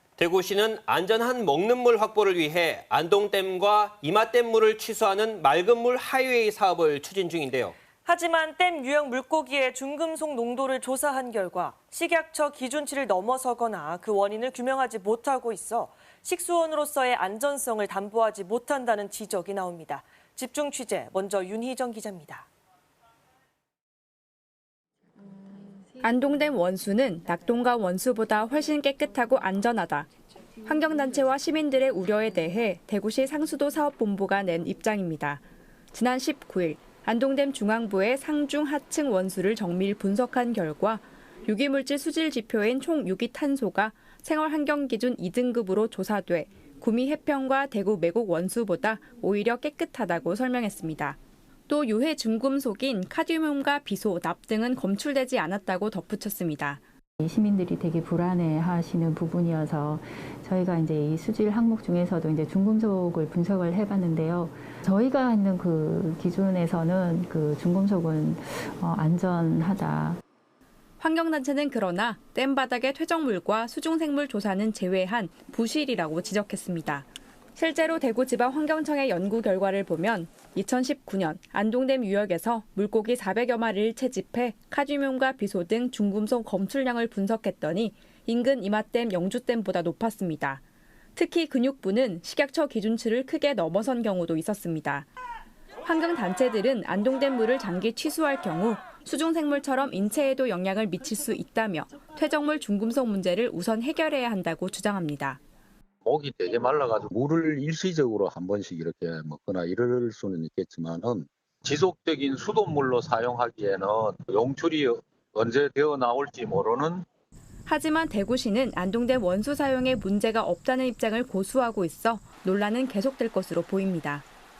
대구시는 안전한 먹는 물 확보를 위해 안동댐과 이마댐 물을 취수하는 맑은 물 하이웨이 사업을 추진 중인데요. 하지만 댐 유형 물고기의 중금속 농도를 조사한 결과 식약처 기준치를 넘어서거나 그 원인을 규명하지 못하고 있어 식수원으로서의 안전성을 담보하지 못한다는 지적이 나옵니다. 집중 취재 먼저 윤희정 기자입니다. 안동댐 원수는 낙동강 원수보다 훨씬 깨끗하고 안전하다. 환경단체와 시민들의 우려에 대해 대구시 상수도 사업본부가 낸 입장입니다. 지난 19일 안동댐 중앙부의 상중 하층 원수를 정밀 분석한 결과 유기물질 수질 지표인 총 유기탄소가 생활환경기준 2등급으로 조사돼 구미 해평과 대구 매곡 원수보다 오히려 깨끗하다고 설명했습니다. 또 유해 중금속인 카드뮴과 비소, 납 등은 검출되지 않았다고 덧붙였습니다. 이 시민들이 되게 불안해하시는 부분이어서 저희가 이제 이 수질 항목 중에서도 이제 중금속을 분석을 해봤는데요. 저희가 하는 그 기준에서는 그 중금속은 어, 안전하다. 환경단체는 그러나 댐 바닥의 퇴적물과 수중생물 조사는 제외한 부실이라고 지적했습니다. 실제로 대구지방환경청의 연구 결과를 보면 2019년 안동댐 유역에서 물고기 400여 마리를 채집해 카드뮴과 비소 등 중금속 검출량을 분석했더니 인근 이마댐 영주댐보다 높았습니다. 특히 근육부는 식약처 기준치를 크게 넘어선 경우도 있었습니다. 환경단체들은 안동댐 물을 장기 취수할 경우 수중생물처럼 인체에도 영향을 미칠 수 있다며 퇴적물 중금속 문제를 우선 해결해야 한다고 주장합니다. 목이 되게 말라가지고 물을 일시적으로 한 번씩 이렇게 먹거나 이럴 수는 있겠지만은 지속적인 수돗물로 사용하기에는 용출이 언제 되어 나올지 모르는 하지만 대구시는 안동댐 원수 사용에 문제가 없다는 입장을 고수하고 있어 논란은 계속될 것으로 보입니다.